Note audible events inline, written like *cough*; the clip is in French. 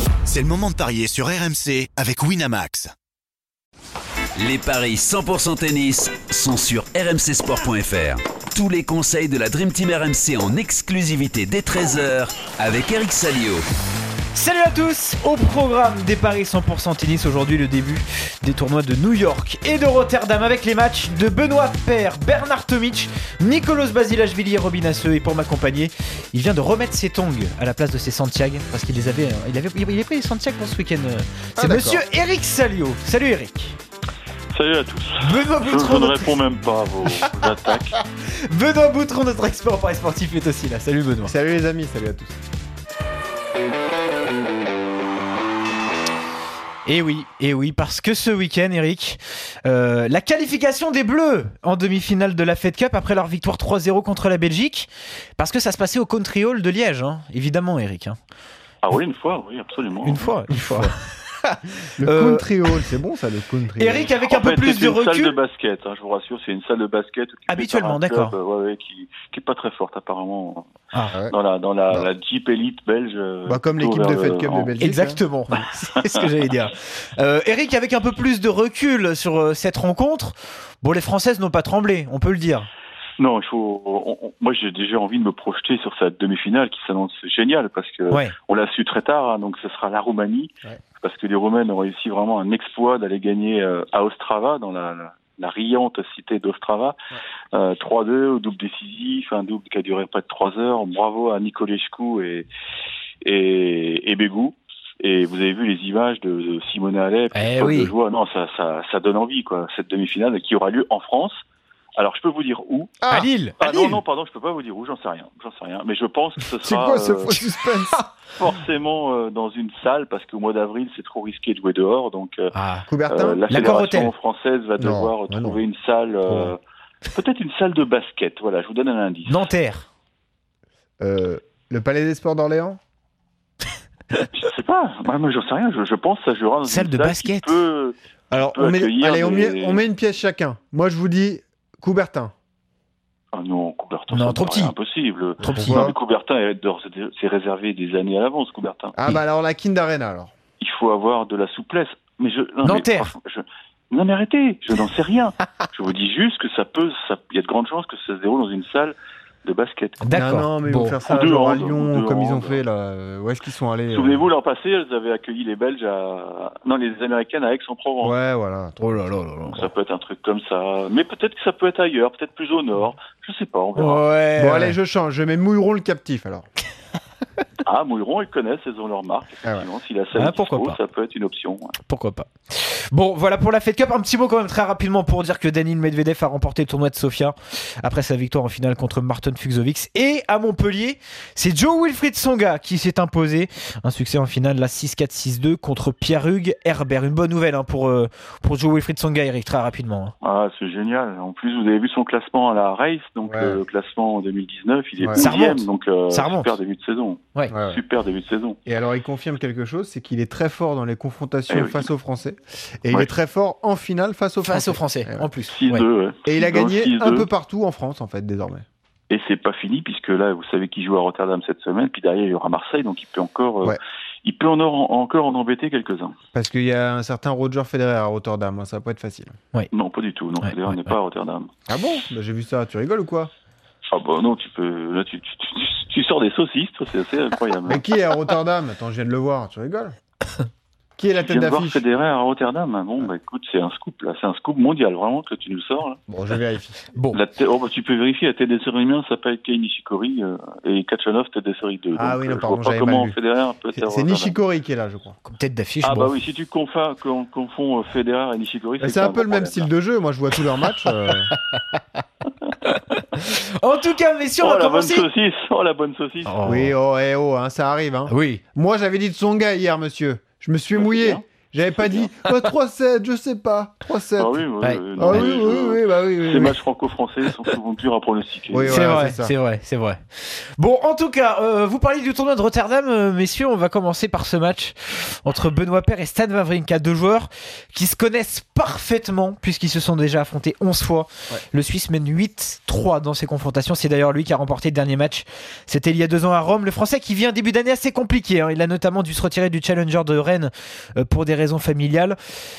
C'est le moment de parier sur RMC avec Winamax. Les paris 100% tennis sont sur rmcsport.fr. Tous les conseils de la Dream Team RMC en exclusivité dès 13h avec Eric Salio. Salut à tous Au programme des Paris 100% tennis, aujourd'hui le début des tournois de New York et de Rotterdam avec les matchs de Benoît Paire, Bernard Tomic, Nicolas Basilashvili et Robin Hasseux. Et pour m'accompagner, il vient de remettre ses tongs à la place de ses Santiago parce qu'il les avait, euh, il avait, il avait pris les Santiago pour ce week-end. euh. C'est Ah, monsieur Eric Salio. Salut Eric Salut à tous. Benoît Je, Boutron, je ne notre... réponds même pas à vos *laughs* attaques. Benoît Boutron, notre expert en paris sportif est aussi là. Salut Benoît. Salut les amis, salut à tous. Et oui, et oui, parce que ce week-end, Eric, euh, la qualification des Bleus en demi-finale de la Fed Cup après leur victoire 3-0 contre la Belgique, parce que ça se passait au Country Hall de Liège, hein, évidemment, Eric. hein. Ah oui, une fois, oui, absolument. Une fois, une fois. *laughs* Le Euh, country hall, c'est bon ça, le country hall. Eric, avec En un peu plus c'est de une salle de recul. basket, hein, je vous rassure, c'est une salle de basket. Habituellement, d'accord. euh, ouais, ouais, qui, qui est pas très forte apparemment Ah, Ouais. dans la dans la, Bah. la Jeep Elite belge. euh, Bah, comme l'équipe de Fed Cup en- de Belgique. hein. Exactement, *laughs* c'est ce que j'allais dire. Euh, Eric, avec un peu plus de recul sur euh, cette rencontre, bon, les Françaises n'ont pas tremblé, on peut le dire. Non, il faut. on- on- moi, j'ai déjà envie de me projeter sur cette demi-finale qui s'annonce géniale parce que Ouais. on l'a su très tard, hein, donc ce sera la Roumanie, Ouais. Parce que les Roumaines ont réussi vraiment un exploit d'aller gagner euh, à Ostrava, dans la, la, la riante cité d'Ostrava, euh, 3-2 au double décisif, un double qui a duré près de 3 heures. Bravo à Nicolescu et, et, et Bégou. Et vous avez vu les images de, de Simone Alep, Eh oui. de joie. Non, ça, ça, ça donne envie, quoi. Cette demi-finale qui aura lieu en France. Alors, je peux vous dire où. Ah, à Lille, Ah à non, Lille. non, pardon, je peux pas vous dire où, j'en sais rien, j'en sais rien. Mais je pense que ce C'est sera quoi ce euh, faux suspense *laughs* forcément euh, dans une salle parce qu'au mois d'avril c'est trop risqué de jouer dehors, donc euh, Ah, Coubertin euh, la L'accord fédération hôtel. française va Non, devoir bah non. trouver une salle, euh, peut-être une salle de basket. Voilà, je vous donne un indice. Nanterre. Euh, Le Palais des Sports d'Orléans *laughs* Je sais pas, moi, moi j'en sais rien. Je, je pense que ça jouera dans Salle une de salle basket. Qui peut... Alors, peut on met, accueillir allez, on, des- met, on met une pièce chacun. Moi, je vous dis Coubertin. Ah non, Coubertin, Non, trop petit. impossible. Trop petit. Pourquoi Non, mais Coubertin c'est réservé des années à l'avance. Coubertin. Ah bah alors la Kind Arena alors. il faut avoir de la souplesse. Mais je, non, mais Nanterre. je- non mais arrêtez, je n'en sais rien. je vous dis juste que ça peut, ça- il y a de grandes chances que ça se déroule dans une salle de basket. D'accord. Non, non, mais ils Bon. vont faire ça deux genre à hands, ou Lyon deux comme ils ont fait là. Euh, Où est-ce qu'ils sont allés euh Souvenez-vous, l'an passé, elles avaient accueilli les Belges à, non, les Américaines à Aix-en-Provence. Ouais, voilà. Oh là là là là. Donc ça peut être un truc comme ça. Mais peut-être que ça peut être ailleurs, peut-être plus au nord. Je sais pas, on verra. Ouais. Bon, ouais. allez, je change. Je mets Mouilleron le captif alors. *laughs* Ah, Mouilleron, ils connaissent, elles ont leur marque. Ah ouais. Effectivement, si la salle Ah, est pourquoi dispo, pas. ça peut être une option. ouais. Pourquoi pas. Bon, voilà pour la Fed Cup. Un petit mot quand même très rapidement pour dire que Daniil Medvedev a remporté le tournoi de Sofia après sa victoire en finale contre Martin Fuxovics. Et à Montpellier, c'est Joe Wilfried Songa qui s'est imposé. Un succès en finale, la 6-4-6-2 contre Pierre-Hugues Herbert. Une bonne nouvelle hein, pour, euh, pour Joe Wilfried Songa, Eric, très rapidement. hein. Ah, c'est génial. En plus, vous avez vu son classement à la race, donc Ouais. euh, le classement en 2019, il est Ouais. Ça 12e, remonte. donc euh, Ça remonte. super début de saison. Ouais, ouais. Super début de saison. Et alors, il confirme quelque chose, c'est qu'il est très fort dans les confrontations Eh oui. face aux Français. Et il est très fort en finale face aux Face Français. aux Français, Ouais. en plus. 6-2, Ouais. ouais. Et il a 6-2, gagné un 6-2. peu partout en France, en fait, désormais. Et c'est pas fini, puisque là, vous savez qu'il joue à Rotterdam cette semaine, puis derrière, il y aura Marseille, donc il peut encore, euh, Ouais. il peut en or- encore en embêter quelques-uns. Parce qu'il y a un certain Roger Federer à Rotterdam, hein, ça va pas être facile. Non, pas du tout. Non, Ouais, Federer ouais, n'est ouais. pas à Rotterdam. Ah bon? Bah, J'ai vu ça, tu rigoles ou quoi? Ah bah non, tu peux. Là, tu, tu, tu, tu sors des saucisses, toi, c'est assez incroyable. Mais qui est à Rotterdam? Attends, je viens de le voir, tu rigoles? Qui est la tête viens de voir d'affiche? Federer à Rotterdam. Bon, bah écoute, c'est un scoop là, c'est un scoop mondial vraiment que tu nous sors là. Bon, je vérifie. Bon, La oh, bah, tu peux vérifier, la tête des séries 1 s'appelle Kei Nishikori euh, et Kachanov tête des séries 2. Ah Donc, oui, non, je pardon, j'avais comment mal lu. Federer peut être à C'est. Nishikori qui est là, je crois. comme tête d'affiche. Ah bon. bah oui, si tu confonds, con- confonds Federer et Nishikori, c'est un peu le même problème, style là. de jeu, moi je vois tous leurs matchs. euh, *laughs* En tout cas, messieurs, on Oh va la bonne saucisse, oh la bonne saucisse. Oh. Oui, oh, eh, oh, hein, ça arrive. Hein. Oui. Moi j'avais dit de Songa hier, monsieur. Je me suis Bah, mouillé. J'avais pas dit *laughs* oh, 3-7, je sais pas. 3-7. Ah oui, ouais, Ouais. Ah non, oui, oui, bah oui, oui. Ces matchs franco-français sont souvent durs à pronostiquer. Oui, C'est voilà, vrai, c'est vrai, c'est vrai. Bon, en tout cas, euh, vous parlez du tournoi de Rotterdam, euh, messieurs. On va commencer par ce match entre Benoît Paire et Stan Wawrinka, deux joueurs qui se connaissent parfaitement puisqu'ils se sont déjà affrontés 11 fois. Ouais. Le Suisse mène 8-3 dans ces confrontations. C'est d'ailleurs lui qui a remporté le dernier match. C'était il y a deux ans à Rome. Le Français qui vit un début d'année assez compliqué. hein. Il a notamment dû se retirer du Challenger de Rennes euh, pour des raisons familiales.